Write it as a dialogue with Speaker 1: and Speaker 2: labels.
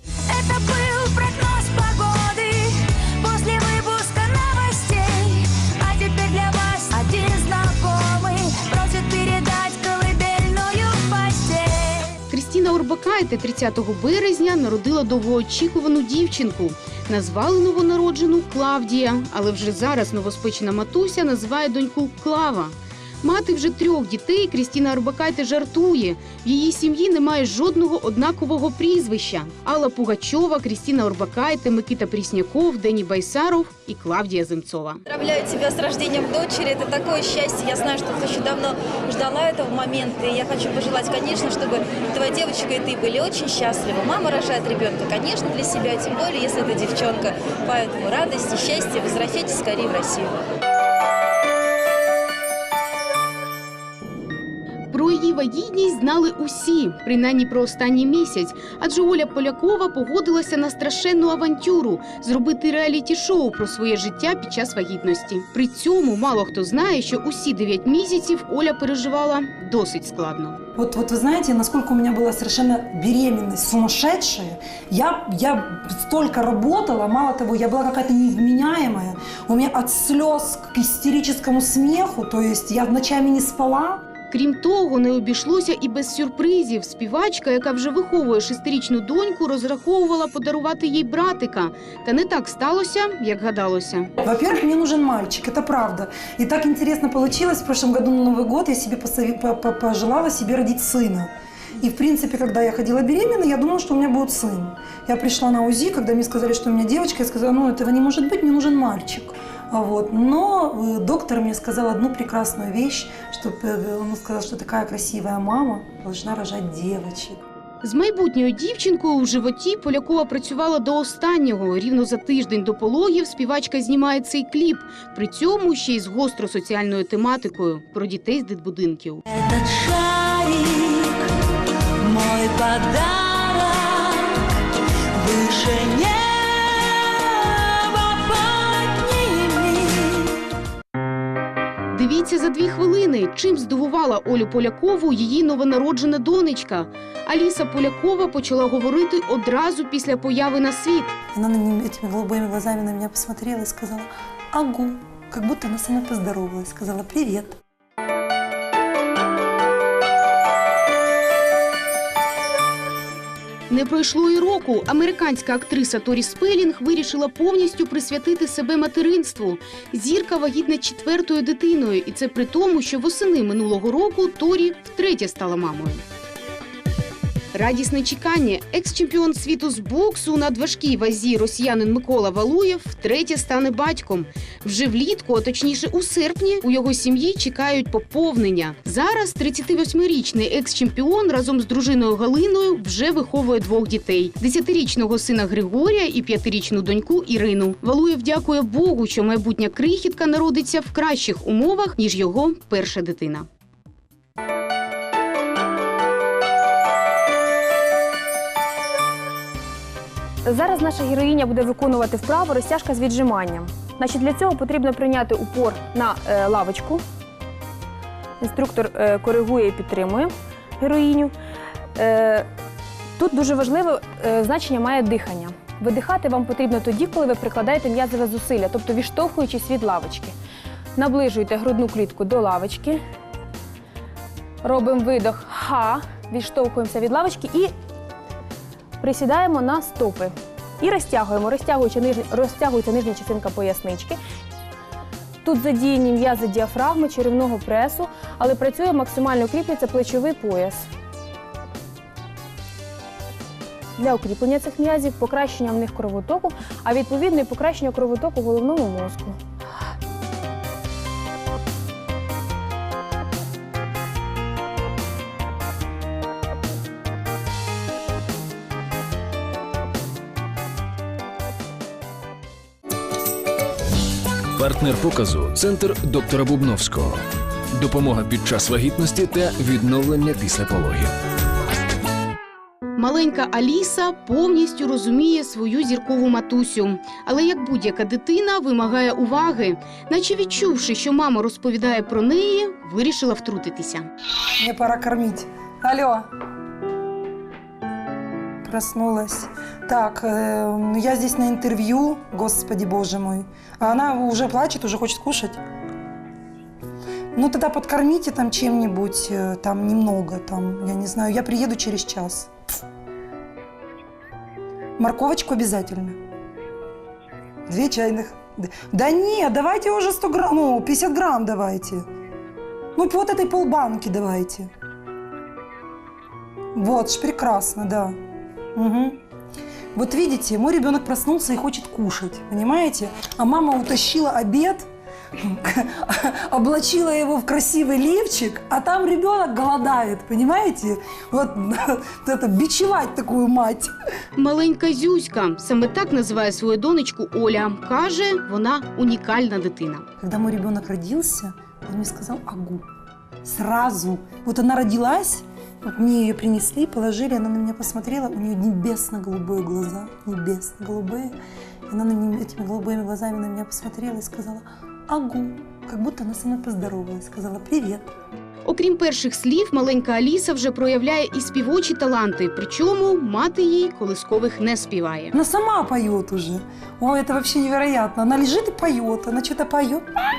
Speaker 1: Орбакайте 30 березня народила довгоочікувану дівчинку. Назвали новонароджену Клавдія, але вже зараз новоспечена матуся називає доньку Клава. Мати вже трьох дітей Крістіна Арбакайте жартує. В її сім'ї немає жодного однакового прізвища. Алла Пугачова, Крістіна Орбакайте, Микита Прісняков, Дені Байсаров и Клавдия Земцова.
Speaker 2: Поздравляю тебя с рождением дочери. Это такое счастье. Я знаю, что ты очень давно ждала этого момента. И я хочу пожелать, конечно, чтобы твоя девочка и ты были очень счастливы. Мама рожает ребенка, конечно, для себя, тем более, если это девчонка. Поэтому радость и счастье. Возвращайтесь скорее в Россию.
Speaker 1: Про її вагітність знали усі, принаймні про останній місяць. Адже Оля Полякова погодилася на страшенну авантюру зробити реаліті-шоу про своє життя під час вагітності. При цьому мало хто знає, що усі 9 місяців Оля переживала досить складно.
Speaker 3: От, от, ви знаєте, наскільки у мене була страшенна беременность сумасшедша. Я, я столько работала, мало того, я була какая-то. У мене от сльоз к истерическому сміху, то есть я ночами не спала.
Speaker 1: Крім того, не обійшлося і без сюрпризів. Співачка, яка вже виховує шестирічну доньку, розраховувала подарувати їй братика. Та не так сталося, як гадалося.
Speaker 3: Во-первых, мені нужен мальчик, це правда. І так интересно вийшло. В прошлом году на Новий год я себе пожелала себе родить сина. И, в принципе, когда я ходила беременна, я думала, что у меня будет сын. Я пришла на УЗИ, когда мне сказали, что у меня девочка, я сказала, ну, этого не может быть, мне нужен мальчик. Вот. Но э, доктор мне сказал одну прекрасную вещь, что э, он сказал, что такая красивая мама должна рожать девочек.
Speaker 1: З майбутньою дівчинкою у животі Полякова працювала до останнього. Рівно за тиждень до пологів співачка знімає цей кліп. При цьому ще й з гостро соціальною тематикою про дітей з дитбудинків.
Speaker 4: Этот шарик, мой подарок, выше
Speaker 1: Дивіться за дві хвилини, чим здивувала Олю Полякову її новонароджена донечка. Аліса Полякова почала говорити одразу після появи на світ.
Speaker 3: Вона на ним этими голубими глазами на мене посмотрела і сказала «Агу», як будто вона сама поздоровалась, сказала «Привет».
Speaker 1: Не пройшло і року. Американська актриса Торі Спелінг вирішила повністю присвятити себе материнству. Зірка вагітна четвертою дитиною, і це при тому, що восени минулого року Торі втретє стала мамою. Радісне чекання. Екс-чемпіон світу з боксу на надважкій вазі росіянин Микола Валуєв втретє стане батьком. Вже влітку, а точніше у серпні, у його сім'ї чекають поповнення. Зараз 38-річний екс-чемпіон разом з дружиною Галиною вже виховує двох дітей: 10-річного сина Григорія і 5-річну доньку Ірину. Валуєв дякує Богу, що майбутня крихітка народиться в кращих умовах ніж його перша дитина.
Speaker 5: Зараз наша героїня буде виконувати вправу розтяжка з віджиманням. Значить, для цього потрібно прийняти упор на е, лавочку. Інструктор е, коригує і підтримує героїню. Е, тут дуже важливе е, значення має дихання. Видихати вам потрібно тоді, коли ви прикладаєте м'язове зусилля, тобто відштовхуючись від лавочки. Наближуйте грудну клітку до лавочки. Робимо видох ха, відштовхуємося від лавочки і присідаємо на стопи і розтягуємо, розтягується нижня частинка пояснички. Тут задіяні м'язи діафрагми, черевного пресу, але працює максимально укріплюється плечовий пояс. Для укріплення цих м'язів, покращення в них кровотоку, а відповідно і покращення кровотоку головному мозку.
Speaker 6: Партнер показу центр доктора Бубновського. Допомога під час вагітності та відновлення після пологів.
Speaker 1: Маленька Аліса повністю розуміє свою зіркову матусю, але як будь-яка дитина вимагає уваги, наче відчувши, що мама розповідає про неї, вирішила втрутитися.
Speaker 3: Мне пора кормить. Алло. Проснулась. Так, э, я здесь на интервью, господи боже мой. А она уже плачет, уже хочет кушать. Ну тогда подкормите там чем-нибудь, э, там немного, там, я не знаю, я приеду через час. Морковочку обязательно. Две чайных. Да нет, давайте уже 100 грамм, ну, 50 грамм давайте. Ну, вот этой полбанки давайте. Вот, ж прекрасно, да. Мгм. Вот видите, мой ребенок проснулся и хочет кушать, понимаете? А мама утащила обед, облачила его в красивый лифчик, а там ребенок голодает, понимаете? Вот это бичевать такую мать.
Speaker 1: Маленька Зюська саме так називає свою донечку Оля. каже, вона унікальна дитина.
Speaker 3: Когда мой ребенок родился, он мне сказал «агу». Сразу. Вот она родилась, Мне ее принесли, положили, она на меня посмотрела, у нее небесно-голубые глаза, небесно-голубые. Она на нее, этими голубыми глазами на меня посмотрела і сказала «Агу», как будто она со мной поздоровалась, сказала «Привет».
Speaker 1: Окрім перших слів, маленька Аліса вже проявляє і співочі таланти. Причому мати їй колискових не співає.
Speaker 3: Вона сама поє уже. О, це взагалі невероятно. Вона лежить і поє, вона щось поє.